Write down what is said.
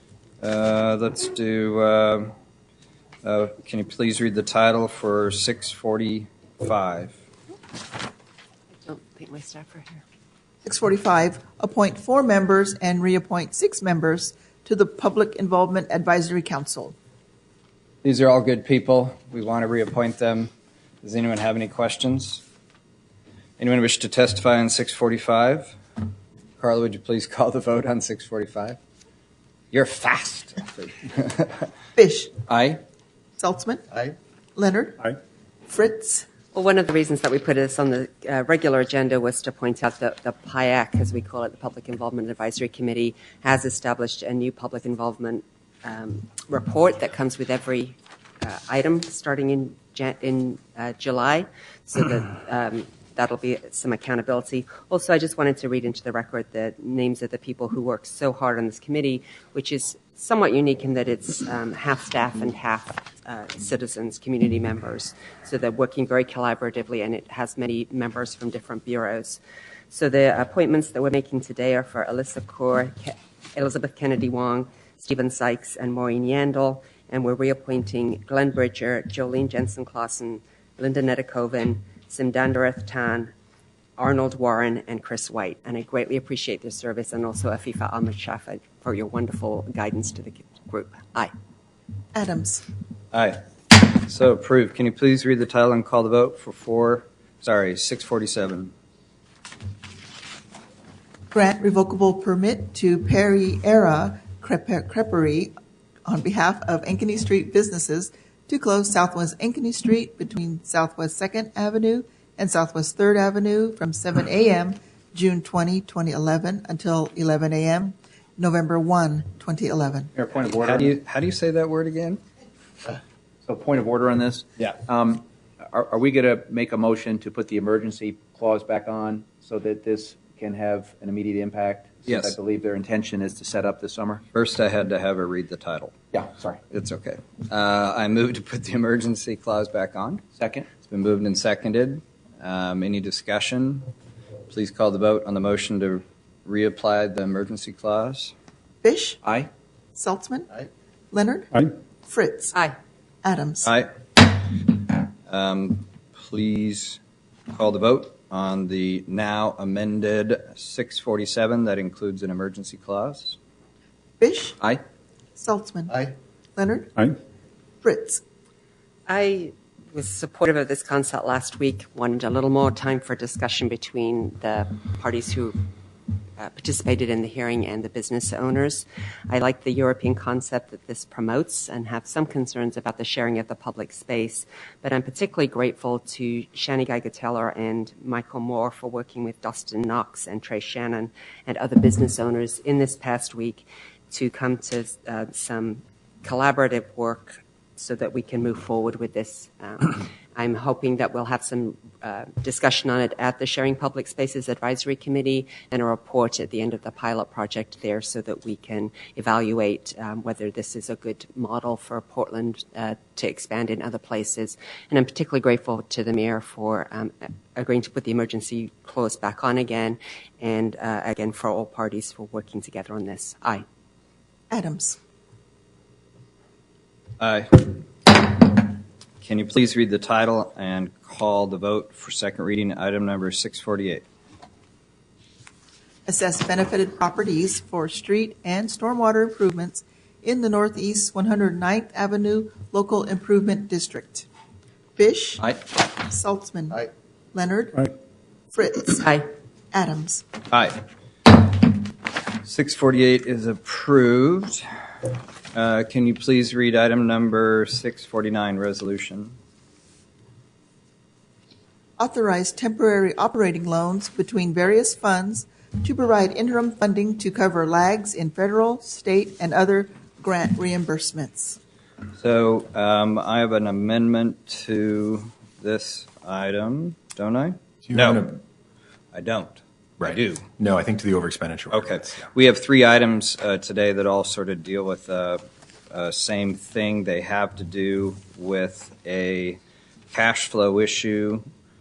Uh, Let's do, uh, uh, can you please read the title for 645? Don't think my staff are here. 645, appoint four members and reappoint six members to the Public Involvement Advisory Council. These are all good people. We want to reappoint them. Does anyone have any questions? Anyone wish to testify on 645? Carla, would you please call the vote on 645? You're fast. Fish, Aye? Saltzman, Aye. Leonard, Aye. Fritz, Well, one of the reasons that we put this on the uh, regular agenda was to point out that the PIAC, as we call it, the Public Involvement Advisory Committee, has established a new public involvement um, report that comes with every uh, item starting in, Jan- in uh, July, so that um, that'll be some accountability. Also, I just wanted to read into the record the names of the people who work so hard on this committee, which is somewhat unique in that it's um, half staff and half uh, citizens, community members. So they're working very collaboratively, and it has many members from different bureaus. So the appointments that we're making today are for Alyssa Kaur, Ke- Elizabeth Kennedy Wong, Stephen Sykes, and Maureen Yandel. And we're reappointing Glenn Bridger, Jolene Jensen Clausen, Linda Nedekoven, Simdandarath Tan, Arnold Warren, and Chris White. And I greatly appreciate their service and also Afifa Ahmed Shafa for your wonderful guidance to the group. Aye. Adams. Aye. So approved. Can you please read the title and call the vote for four, sorry, 647? Grant revocable permit to Perry Era Crep- Creperie on behalf of Ankeny Street businesses to close Southwest Ankeny Street between Southwest Second Avenue and Southwest Third Avenue from seven AM, June 20, 2011, until eleven AM, November 1, 2011. Mayor, point of How do order. you, how do you say that word again? So point of order on this? Yeah. Um, Are are we going to make a motion to put the emergency clause back on so that this can have an immediate impact? Since Yes. I believe their intention is to set up this summer? First, I had to have her read the title. Yeah, sorry. It's okay. Uh, I move to put the emergency clause back on. Second? It's been moved and seconded. Um, Any discussion? Please call the vote on the motion to reapply the emergency clause. Fish, Aye? Saltzman, Aye. Leonard, Aye. Fritz, Aye. Adams. Aye. Um, Please call the vote on the now amended 647 that includes an emergency clause. Fish, Aye? Saltzman, Aye. Leonard, Aye. Fritz, I was supportive of this concept last week, wanted a little more time for discussion between the parties who uh, participated in the hearing and the business owners. I like the European concept that this promotes and have some concerns about the sharing of the public space, but I'm particularly grateful to Shani Geiger Taylor and Michael Moore for working with Dustin Knox and Trey Shannon and other business owners in this past week to come to uh, some collaborative work so that we can move forward with this. Um, I'm hoping that we'll have some uh, discussion on it at the Sharing Public Spaces Advisory Committee and a report at the end of the pilot project there so that we can evaluate um, whether this is a good model for Portland uh, to expand in other places. And I'm particularly grateful to the mayor for um, agreeing to put the emergency clause back on again and uh, again for all parties for working together on this. Aye. Adams. Aye. Can you please read the title and call the vote for second reading, item number 648? assess benefited properties for street and stormwater improvements in the Northeast 109th Avenue Local Improvement District. Fish. Aye. Saltzman. Leonard. Aye. Fritz. Aye. Adams. Aye. 648 is approved. Uh, Can you please read item number 649, resolution? Authorize temporary operating loans between various funds to provide interim funding to cover lags in federal, state, and other grant reimbursements. So um, I have an amendment to this item, don't I? Do you No. want to- I don't. I Right. do. No, I think to the overexpenditure. Okay. ordinance, yeah. We have three items uh, today that all sort of deal with the uh, same thing. They have to do with a cash flow issue,